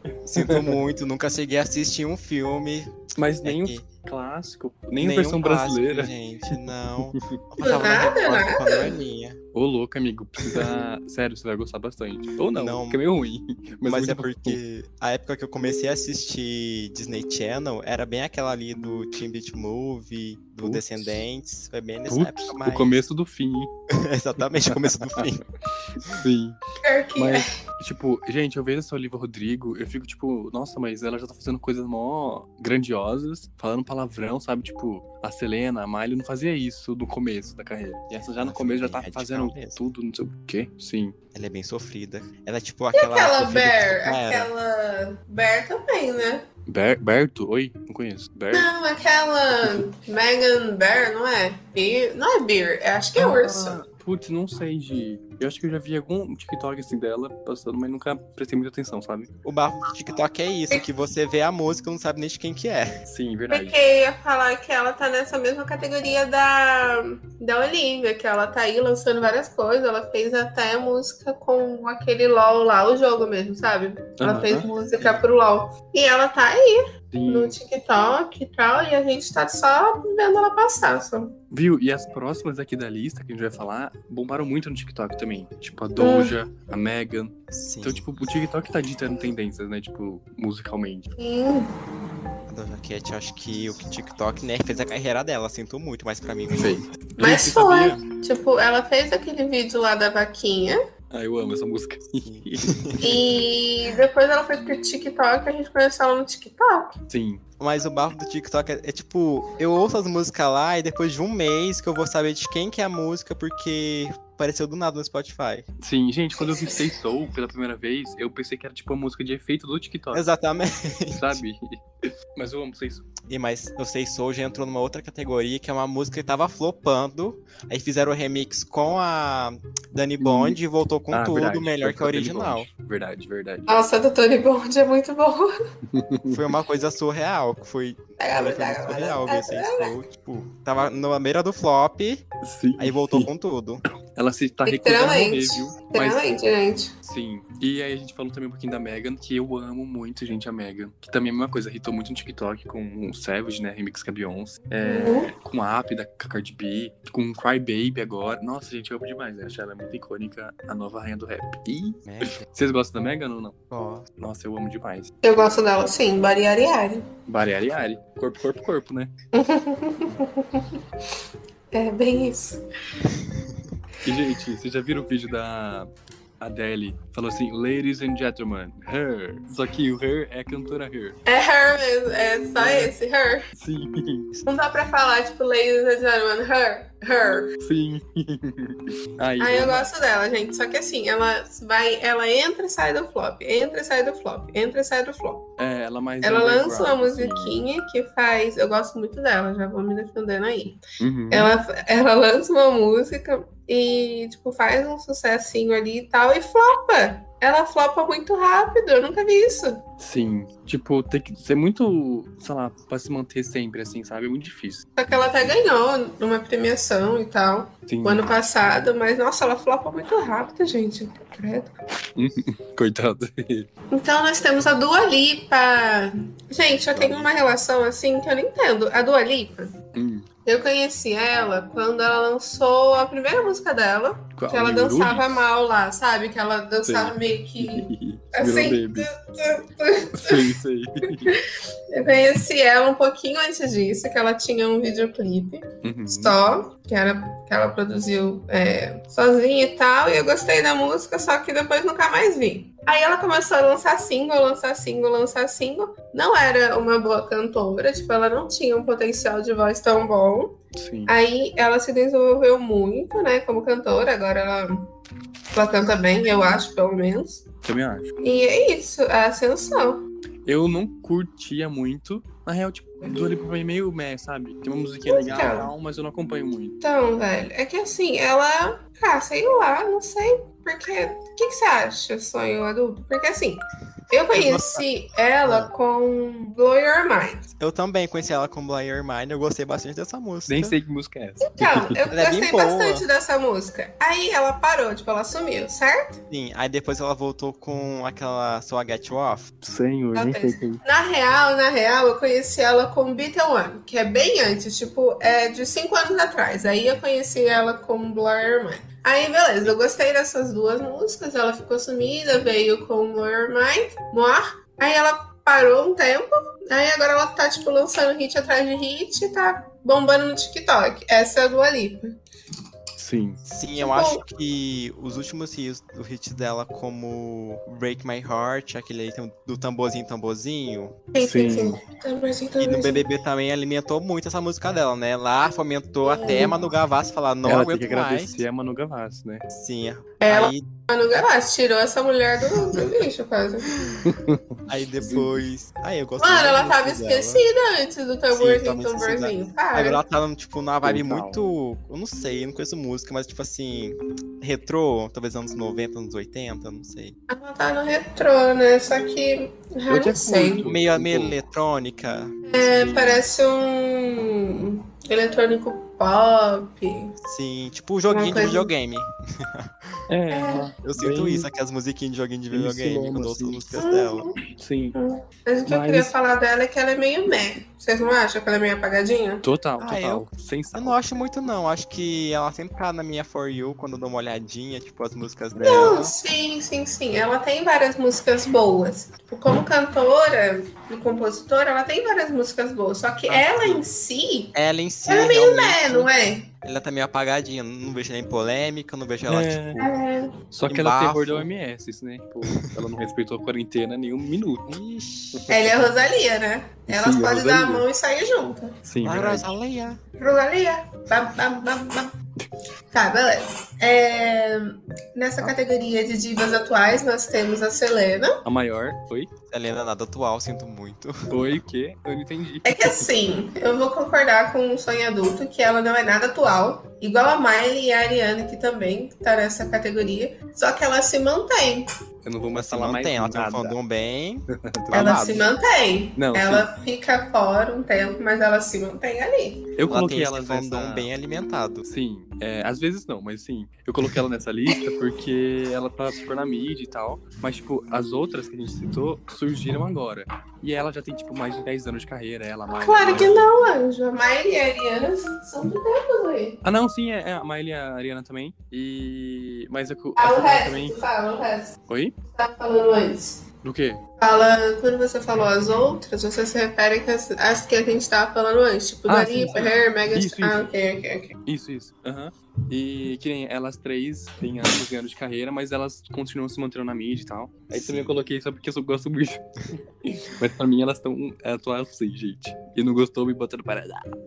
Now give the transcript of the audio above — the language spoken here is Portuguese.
Sinto muito, nunca cheguei a assistir um filme. Mas nem É o que- clássico, nem, nenhum a versão clássico, brasileira. Gente, não. Eu Do tava na nada, Record com a Noelinha. Ô, louco, amigo, precisa... Sério, você vai gostar bastante. Ou não, Não. porque é meio ruim. Mas, Mas, muito é bom. porque a época que eu comecei a assistir Disney Channel era bem aquela ali do Teen Beat Movie, do Putz. Descendentes. Foi bem nessa Putz, época mais. o começo do fim, hein? Exatamente, o começo do fim. Sim. Pior que Mas, tipo, gente, eu vejo essa Olivia Rodrigo, eu fico tipo, nossa, mas ela já tá fazendo coisas mó grandiosas, falando palavrão, sabe? Tipo, a Selena, a Miley não fazia isso no começo da carreira. E essa já no Nossa, começo já bem tá radical fazendo mesmo. tudo, não sei o quê. Sim. Ela é bem sofrida. Ela é tipo E aquela. aquela sofrida que é, Bear, já era. aquela Bear também, né? Ber Berto? Oi? Não conheço. Berto? Não, aquela Megan Bear, não é? Beer? Não é Beer, é- acho que é Ah. urso. Ah, Putz, não sei, Gi. Eu acho que eu já vi algum TikTok assim dela passando, mas nunca prestei muita atenção, sabe? O bafo do TikTok é isso, que você vê a música e não sabe nem de quem que é. Sim, verdade. Porque eu ia falar que ela tá nessa mesma categoria da, da Olivia, que ela tá aí lançando várias coisas. Ela fez até música com aquele LOL lá, o jogo mesmo, sabe? Ela Aham. fez música pro LOL. E ela tá aí Sim. no TikTok e tal, e a gente tá só vendo ela passar. Só. Viu? E as próximas aqui da lista que a gente vai falar bombaram muito no TikTok também. Tipo, a Ah. Doja, a Megan. Sim. Então, tipo, o TikTok tá ditando tendências, né? Tipo, musicalmente. Sim. A Doja Cat, eu acho que o TikTok, né, fez a carreira dela. Sinto muito, mas pra mim Sei. Mas Gente, foi. sabia? Tipo, ela fez aquele vídeo lá da vaquinha. Ah, eu amo essa música. E depois ela foi pro TikTok, a gente conheceu ela no TikTok. Sim. Mas o bafo do TikTok é, é tipo, eu ouço as músicas lá e depois de um mês que eu vou saber de quem que é a música, porque apareceu do nada no Spotify. Sim, gente, quando eu vi Stay Soul pela primeira vez, eu pensei que era tipo uma música de efeito do TikTok, Exatamente. sabe? Mas eu amo Stay Soul. E mas eu sei Soul já entrou numa outra categoria, que é uma música que tava flopando. Aí fizeram o remix com a Dani Bond e voltou com Hum. Ah, tudo, verdade, foi melhor que com a Dani original. Bond. Verdade, verdade. Nossa, a do Tony Bond é muito boa. Foi uma coisa surreal, que foi, foi muito surreal ver Sei Soul. Tipo, tava na beira do flop, Ah. Sim. aí voltou com tudo. Ela se tá recusando a morrer, Literalmente. viu? Mas Literalmente, gente. Sim. E aí a gente falou também um pouquinho da Megan, que eu amo muito, gente, a Megan. Que também é a mesma coisa, hitou muito no TikTok com o Savage, né? Remix com a Beyoncé. É, Uhum. com a app da Cardi B, com Cry Baby agora. Nossa, gente, eu amo demais. Eu acho ela muito icônica, a nova rainha do rap. E Né? vocês gostam da Megan ou não? Ó, Nossa, eu amo demais. Eu gosto dela, sim, Bari Ariari. Bariari Ari. Corpo, corpo, corpo, né? É bem isso. E, gente, vocês já viram o vídeo da Adele? Falou assim, Ladies and Gentlemen, Her. Só que o Her é a cantora Her. É her mesmo, é só esse, her. Sim, Não dá pra falar, tipo, ladies and gentlemen, her, her. sim. Aí, Aí eu gosto dela, gente. Só que assim, ela vai, ela entra e sai do flop, entra e sai do flop, entra e sai do flop. É, ela mais. Ela underground, lança uma assim. musiquinha que faz. Eu gosto muito dela, já vou me defendendo aí. Uhum. Ela, ela lança uma música e, tipo, faz um sucessinho ali e tal, e flopa. Ela flopa muito rápido, eu nunca vi isso. Sim. Tipo, tem que ser muito, sei lá, pra se manter sempre, assim, sabe? É muito difícil. Só que ela até ganhou numa premiação e tal, Sim. o ano passado, mas nossa, ela flopa muito rápido, gente. Credo. Coitado. Então nós temos a Dua Lipa. Gente, eu tenho uma relação assim que eu não entendo. A Dua Lipa, Hum. eu conheci ela quando ela lançou a primeira música dela. Qual? Que ela Yuri? dançava mal lá, sabe? Que ela dançava Sim. meio que. Virou Assim. baby. Sim, sei. Eu conheci ela um pouquinho antes disso, que ela tinha um videoclipe Uhum. só, que, era, que ela produziu é, sozinha e tal. E eu gostei da música, só que depois nunca mais vi. Aí ela começou a lançar single, lançar single, lançar single. Não era uma boa cantora, tipo, ela não tinha um potencial de voz tão bom. Sim. Aí ela se desenvolveu muito, né, como cantora. Agora ela, ela canta bem, eu acho, pelo menos. Também acho. E é isso, a ascensão. Eu não curtia muito. Na real, tipo, do ali pra mim é meio meh, sabe? Tem uma musiquinha legal, Então. tal, mas eu não acompanho muito. Então, velho, é que assim, ela. Ah, sei lá, não sei. Porque. O que, que você acha, sonho adulto? Porque assim, eu conheci Ah. ela com Blow Your Mind. Eu também conheci ela com Blow Your Mind, eu gostei bastante dessa música. Nem sei que música é essa. Então, eu Ela é bem gostei boa. bastante dessa música. Aí ela parou, tipo, ela sumiu, certo? Sim, aí depois ela voltou com aquela sua Get Off. Senhor, nem sei quem. Na real, na real, eu conheci ela com Beat One, que é bem antes, tipo, é de cinco anos atrás. Aí eu conheci ela com Blur Mine. Aí, beleza, eu gostei dessas duas músicas, ela ficou sumida, veio com Blur Mine, Moar. Aí ela parou um tempo, aí agora ela tá, tipo, lançando hit atrás de hit e tá bombando no TikTok. Essa é a Dua Lipa. Sim. Sim, eu Bom. acho que os últimos hits, o hit dela como Break My Heart, aquele aí do tamborzinho, tamborzinho. Sim. Tamborzinho, E no tamborzinho. BBB também alimentou muito essa música dela, né? Lá É. fomentou até a Manu Gavassi falar, não ela tem aguento que mais. agradecer a Manu Gavassi, né? Sim, Ela, aí, Manu Gavassi, tirou essa mulher do, do lixo, quase. aí depois... Aí eu gosto Mano, muito ela da tava música dela. esquecida antes do tamborzinho, Sim, tava tamborzinho. Agora Para. ela tá, tipo, numa vibe Total. muito. Eu não sei, eu não conheço música, mas tipo assim. Retrô, talvez anos 90, anos 80, não sei. Ela tá no retrô, né? Só que. ah, Eu não tinha sei. muito. Meio, meio Tipo, eletrônica. É, Sim. parece um eletrônico pop. Sim, tipo o joguinho de coisa- videogame. É, Eu sinto Bem- isso, aquelas musiquinhas de joguinho de Bem videogame, siloma, quando eu ouço as assim. músicas dela. sim. Mas o que eu Mas- queria falar dela é que ela é meio meh. Vocês não acham que ela é meio apagadinha? Total, Ah, total. Sem Eu sal. não acho muito, não. Acho que ela sempre tá na minha For You quando eu dou uma olhadinha, tipo, as músicas dela. Sim, sim, sim. Ela tem várias músicas boas. Hum. Como cantora e compositora, ela tem várias músicas boas. Só que Ah, ela sim. em si, Ela em si, Ela é meio realmente, é, não é? ela tá meio apagadinha. Não vejo ela em polêmica, não vejo ela, É. tipo... É. Só que ela é Bafo. terror da OMS, isso, né? Tipo, ela não respeitou a quarentena nem um minuto. tipo, Ixi, Ela é a Rosalia, né? Elas Sim, a podem dar a Rosalia. mão e sair junto. Sim, Lara verdade. Zaleia. Rosalia. Bam, bam, bam, bam. Tá, beleza. É, Nessa categoria de divas atuais, nós temos a Selena. A maior. Oi? Helena, é nada atual, sinto muito. Oi, o quê? Eu não entendi. É que assim, eu vou concordar com o Sonho Adulto que ela não é nada atual. Igual a Miley e a Ariana, que também tá nessa categoria. Só que ela se mantém. Eu não vou mais Mas se falar mais mantém, ela tem um nada. fandom bem... Ela babado. se mantém. Não, sim. Ela fica fora um tempo, mas ela se mantém ali. eu Ela coloquei tem ela esse fandom nessa... bem alimentado. Sim, é, às vezes não, mas sim. Eu coloquei ela nessa lista porque ela tá super na mídia e tal. Mas, tipo, as outras que a gente citou surgiram agora. E ela já tem, tipo, mais de 10 anos de carreira, ela mais. Claro que não, anjo. A Miley e a Ariana são do tempo aí. Ah, não, sim, é, é a Miley e a Ariana também. E. Mas é eu, co- Ah, o eu coloquei resto, fala o resto. Oi? Você tava falando antes. Do quê? Fala, quando você falou as outras, você se refere com as, as que a gente tava falando antes, tipo Ah, Dani, sim, sim. Ferrer, Mega Isso, Ah, isso. ok, ok, ok. Isso, isso. Aham. E que nem elas três têm anos ganhando de carreira, mas elas continuam se mantendo na mídia e tal. Aí Sim. também eu coloquei só porque eu só gosto muito. mas pra mim elas estão atual sim, gente. E não gostou, me botando para lá.